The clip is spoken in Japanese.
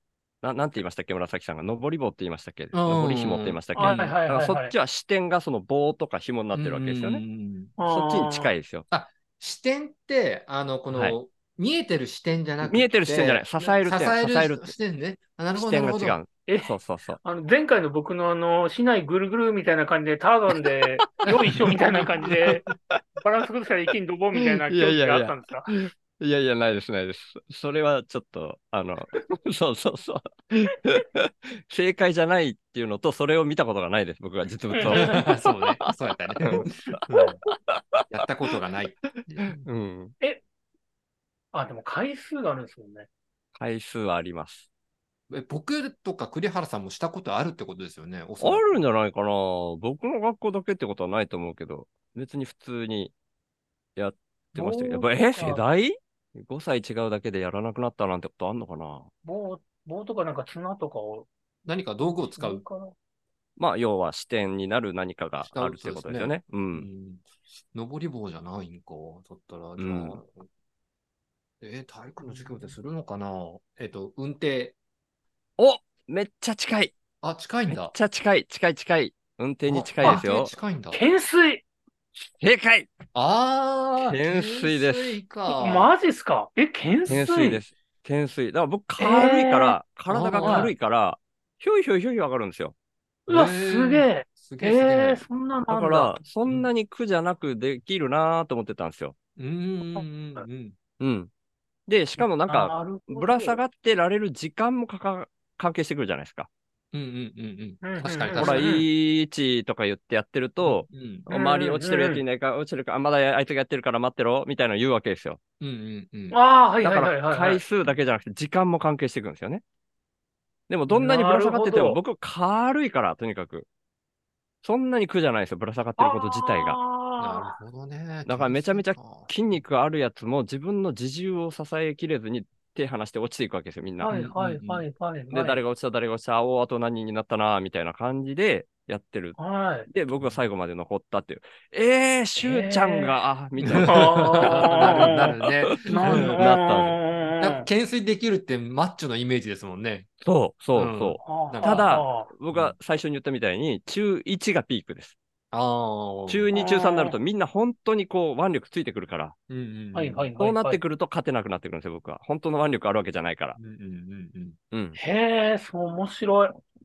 ななんて言いましたっけ、紫さんが、登り棒って言いましたっけ、登り紐って言いましたっけ、はいはいはいだからはい。そっちは視点がその棒とか紐になってるわけですようね。んそっちに近い。いですよ。視点って、あの、この、はい見えてる視点じゃなくて。見えてる視点じゃない支える点支支ええるる視点ね。あなるほ視ど。な点るがほど違う。えそうそうそう。あの前回の僕のあの、市内ぐるぐるみたいな感じで、ターザンで、よいしょみたいな感じで、バランス崩したら一気にドボンみたいな競技があったんですか いやいや、ないです、ないです。それはちょっと、あの、 そうそうそう。 正解じゃないっていうのと、それを見たことがないです、僕は実物を。 そう ね。そうやったね。 うん うんやったことがない。うん。あ、でも回数があるんですもんね。回数はあります。え僕とか栗原さんもしたことあるってことですよね。おそあらくるんじゃないかな僕の学校だけってことはないと思うけど、別に普通にやってましたけど、やっぱえー、そう世代 ?5 歳違うだけでやらなくなったなんてことあんのかな棒、棒とかなんか綱とかを何か道具を使う。からまあ、要は視点になる何かが使うあるってことですよね。う。うんん。登り棒じゃないんか。だったら、じゃあ、うんえー体育の授業でするのかなえっ、と、運転。おめっちゃ近いあ、近いんめっだ。ちゃ近い近い近い運転に近いですあ運よ転。近いんだ。懸垂正解あー。懸垂です懸垂か。マジっすかえ、懸懸垂垂です。懸垂。だから僕、軽いから、体が軽いから、ひょいひょいひょい上がるんですよ。うわ、へーすげえ。すげえすげええー、。そんなのあだんだから、そんなに苦じゃなくできるなーと思ってたんですよ。うーんうんうん。うん。で、しかもなんか、あなるほどぶら下がってられる時間もかか関係してくるじゃないですか。うんうんうんうう。んうんん確かにほ確ら、かに。いい位置とか言ってやってると、うんん周りに落ちてるやついないか、落ちてるか、あまだあいつがやってるから待ってろ、みたいなの言うわけですよ。うんうんうん。ああ、はいだはいかはいはら、いはい回。数だけじゃなくて、時間も関係してくるんですよね。でも、どんなにぶら下がっててなるも、ほ僕、軽いから、とにかく。そんなに苦じゃないですよ、ぶら下がってること自体が。なあるほどね。だからめちゃめちゃ懸垂か筋肉あるやつも、自分の自重を支えきれずに、手離して落ちていくわけですよ、みんーな。はいはいはいはいはい。で、誰が落ちた、誰が落ちた、おーあと何人になったな、みたいな感じでやってる。はい。で、僕が最後まで残ったっていう。えー、しゅうちゃんが、あみたいな。あーなるなるね。なるうんほどんだななんか懸垂できるってマッチョのイメージですもんね。 そう、そうう、んそあーただあう。僕が最初に言ったみたいに、中1がピークです。ああ。中2、中3になるとみんな本当にこう腕力ついてくるから、うんうんうんーはいはいはい。そうなってくると勝てなくなってくるんですよ、僕は。本当の腕力あるわけじゃないからう。んうんうんうん。うん、へえ、そう、面白い。